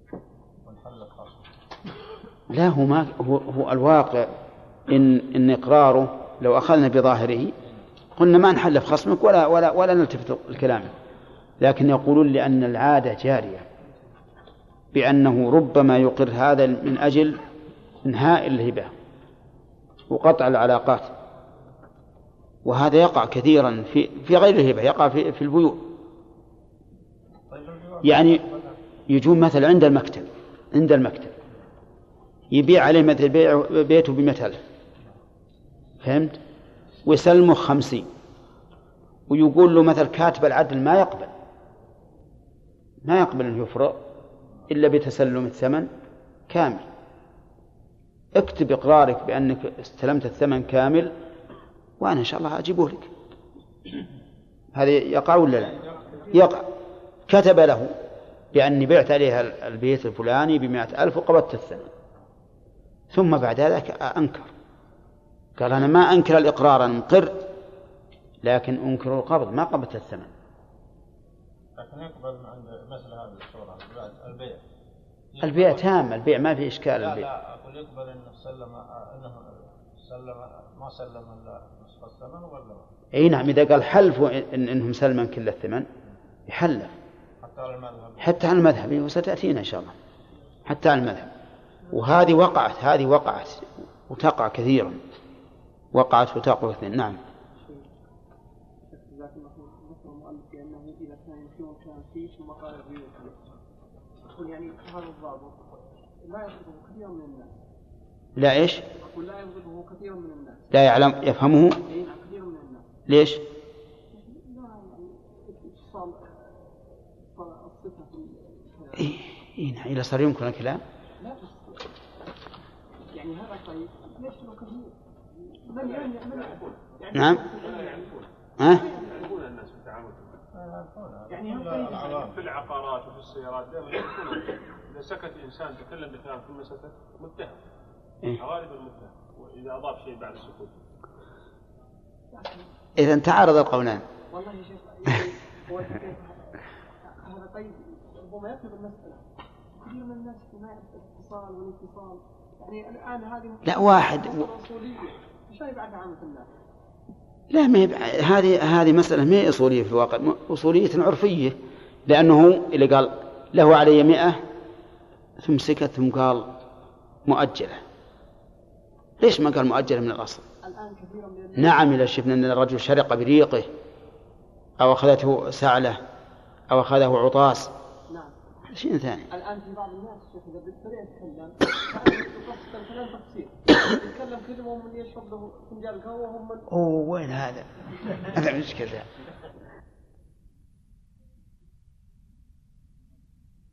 ونحل الخاص لا هو ما هو, هو الواقع ان إن إقراره لو أخذنا بظاهره قلنا ما نحلف خصمك ولا ولا ولا نلتفت لكلامك. لكن يقولون لأن العادة جارية. بأنه ربما يقر هذا من أجل إنهاء الهبة وقطع العلاقات. وهذا يقع كثيرا في في غير الهبة يقع في في البيوع. يعني يجون مثلا عند المكتب عند المكتب. يبيع عليه مثل بيته ألف فهمت؟ ويسلمه خمسين. ويقول له مثل كاتب العدل ما يقبل. ما يقبل أن يفرغ. إلا بتسلم الثمن كامل. اكتب إقرارك بأنك استلمت الثمن كامل وأنا إن شاء الله أجيبه لك. هذا يقع ولا لا؟ يقع. كتب له بأني بعت عليها البيت الفلاني بمائة ألف وقبضت الثمن. ثم بعد ذلك أنكر. قال أنا ما أنكر الإقرار أنا مقر لكن أنكر القبض ما قبضت الثمن. لكن يقبل عند مثل هذه الصورة البيع البيع. تام البيع ما في إشكال لا البيع. لا أقول يقبل أنه سلم أنه سلم ما سلم إلا نصف الثمن ولا إي نعم إذا قال حلف إن إنهم سلما كل الثمن يحلف. حتى على المذهب. حتى على المذهب وستأتينا إن شاء الله. حتى على المذهب. وهذه وقعت هذه وقعت وتقع كثيرا. وقعت وتقع اثنين نعم ذاك ذكر المؤلف بانه اذا كان يمكنه كان فيه ثم قال البيوت يعني هذا الضابط. لا يطلبه كثير من الناس. لا إيش؟ لا يغضبه كثير من الناس. لا يعلم يفهمه؟ اي نعم كثير من الناس. ليش؟ لا يعني اتصال. اتصال الصفه في اي إيه نعم اذا صار يمكن الكلام؟ لا يعني هذا طيب. ليش له كثير من يعني من يعرفون نعم. من يعرفون ها؟ يعرفون الناس في التعامل يعني في العقارات وفي السيارات دائما إذا سكت انسان تكلم بكلام ثم سكت متهم. إيه. غالبا متهم وإذا أضاف شيء بعد السكوت. إذا تعارض القولان. والله يا شيخ هو كيف هذا طيب. ربما يطلب المسألة كثير من الناس ما يعرف الاتصال والانفصال يعني الآن هذه لا واحد. مش يبعد عامة الناس. لا ما هذه هذه مسألة ما هي أصولية في الواقع أصولية عرفية لأنه اللي قال له علي مئة ثم سكت ثم قال مؤجلة. ليش ما قال مؤجلة من الأصل؟ نعم إذا شفنا أن الرجل شرق بريقه أو أخذته سعلة أو أخذه عطاس شيء ثاني. الآن في بعض الناس شيخ إذا بدأ يتكلم الكلام تقصير يتكلم كلمة ومن يشرب له فنجان قهوة وهم من أوه وين هذا؟ هذا مشكلة